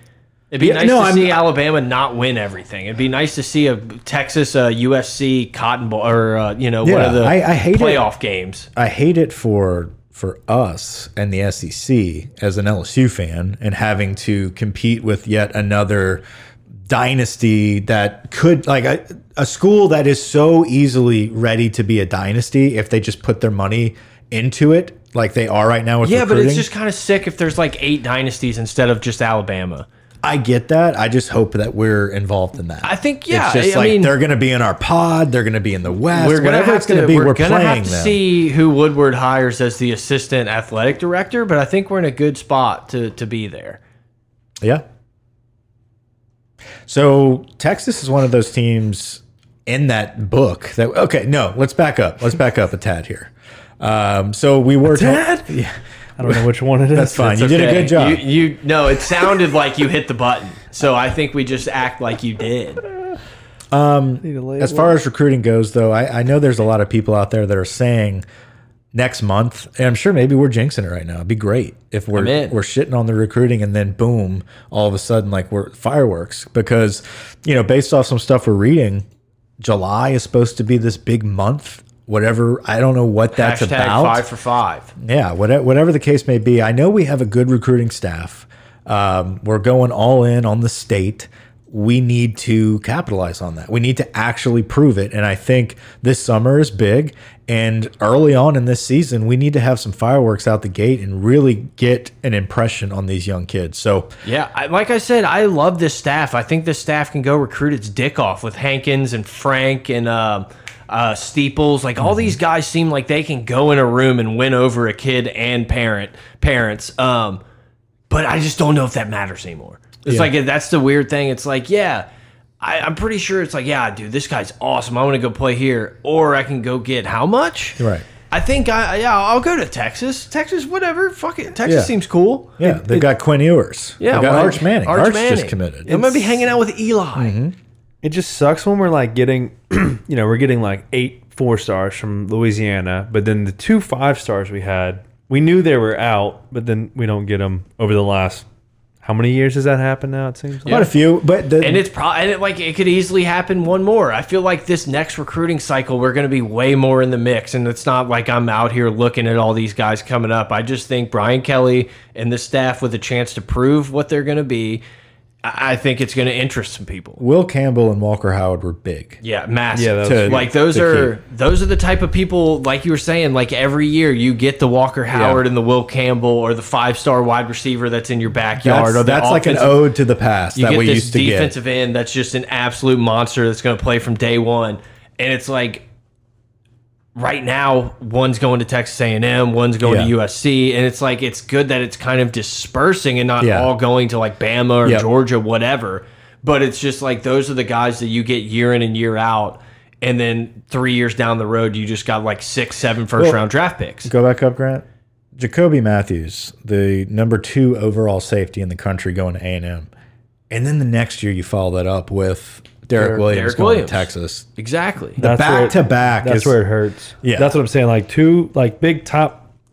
It'd be Yeah, nice no, to I'm- see Alabama not win everything. It'd be nice to see a Texas, uh, USC, Cotton Bowl, or uh, you know, one Yeah, of the I- I hate it. playoff games. I hate it for for us and the SEC as an LSU fan and having to compete with yet another dynasty that could like a, a school that is so easily ready to be a dynasty if they just put their money into it like they are right now with Yeah, but recruiting. it's just kind of sick if there's like eight dynasties instead of just Alabama. I get that. I just hope that we're involved in that. I think yeah. it's just I like mean, they're going to be in our pod. They're going to be in the West. we're gonna whatever have it's going to to be. we're, We're, gonna playing have to them. see who Woodward hires as the assistant athletic director. But I think we're in a good spot to to be there. Yeah. So Texas is one of those teams in that book that okay, no, let's back up. Let's back up a tad here. Um, so we were tad. Yeah, I don't know which one it is. that's fine. you did a Okay, good job. You, you no, it sounded like you hit the button. So I think we just act like you did. as far as recruiting goes, though, I, I know there's a lot of people out there that are saying next month, and I'm sure maybe we're jinxing it right now. It'd be great if we're I'm in. we're shitting on the recruiting, and then boom, all of a sudden, like we're fireworks because you know, based off some stuff we're reading, July is supposed to be this big month. Whatever, I don't know what that's Hashtag about. five for five. Yeah, whatever, whatever the case may be, I know we have a good recruiting staff. Um, we're going all in on the state. we need to capitalize on that. We need to actually prove it. And I think this summer is big. And early on in this season, we need to have some fireworks out the gate and really get an impression on these young kids. So, Yeah, I, like I said, I love this staff. I think this staff can go recruit its dick off with Hankins and Frank and um uh, Steeples. Like Mm-hmm. all these guys seem like they can go in a room and win over a kid and parent parents. Um, but I just don't know if that matters anymore. It's like that's the weird thing. It's like yeah. I, I'm pretty sure it's like, yeah, dude, this guy's awesome. I want to go play here, or I can go get how much? Right. I think I, yeah, I'll go to Texas. Texas, whatever. Fuck it. Texas Yeah. seems cool. yeah, they've got Quinn Ewers. Yeah, they've got well, Arch Manning. Arch, just Manning. committed. Mm-hmm. I'm gonna be hanging out with Eli. It just sucks when we're like getting, you know, we're getting like eight four stars from Louisiana, but then the two five stars we had, we knew they were out, but then we don't get them over the last. How many years has that happened now? It seems. Quite a few, but the, And it's probably and it, like it could easily happen one more. I feel like this next recruiting cycle we're gonna be way more in the mix, and it's not like I'm out here looking at all these guys coming up. I just think Brian Kelly and the staff with a chance to prove what they're gonna be. I I think it's gonna interest some people. Will Campbell and Walker Howard were big. Yeah, massive. Yeah, that was- To- like those to are those are the type of people like you were saying. Like every year you get the Walker Howard and the Will Campbell or the five star wide receiver that's in your backyard. That's, or the that's like an offensive ode to the past you that get we this used to get. defensive end that's just an absolute monster that's going to play from day one, and it's like right now one's going to Texas A and M, one's going Yeah. to USC, and it's like it's good that it's kind of dispersing and not Yeah. all going to like Bama or Yep. Georgia, whatever. But it's just like those are the guys that you get year in and year out. And then three years down the road, you just got like six, seven first round draft picks. Go back up, Grant. Jacoby Matthews, the number two overall safety in the country, going to A and M, and then the next year you follow that up with Derek, Derek- Williams Derek going Williams. to Texas. Exactly. That's where back it- to back. That's is- where it hurts. Yeah. that's what I'm saying. Like two, like big top.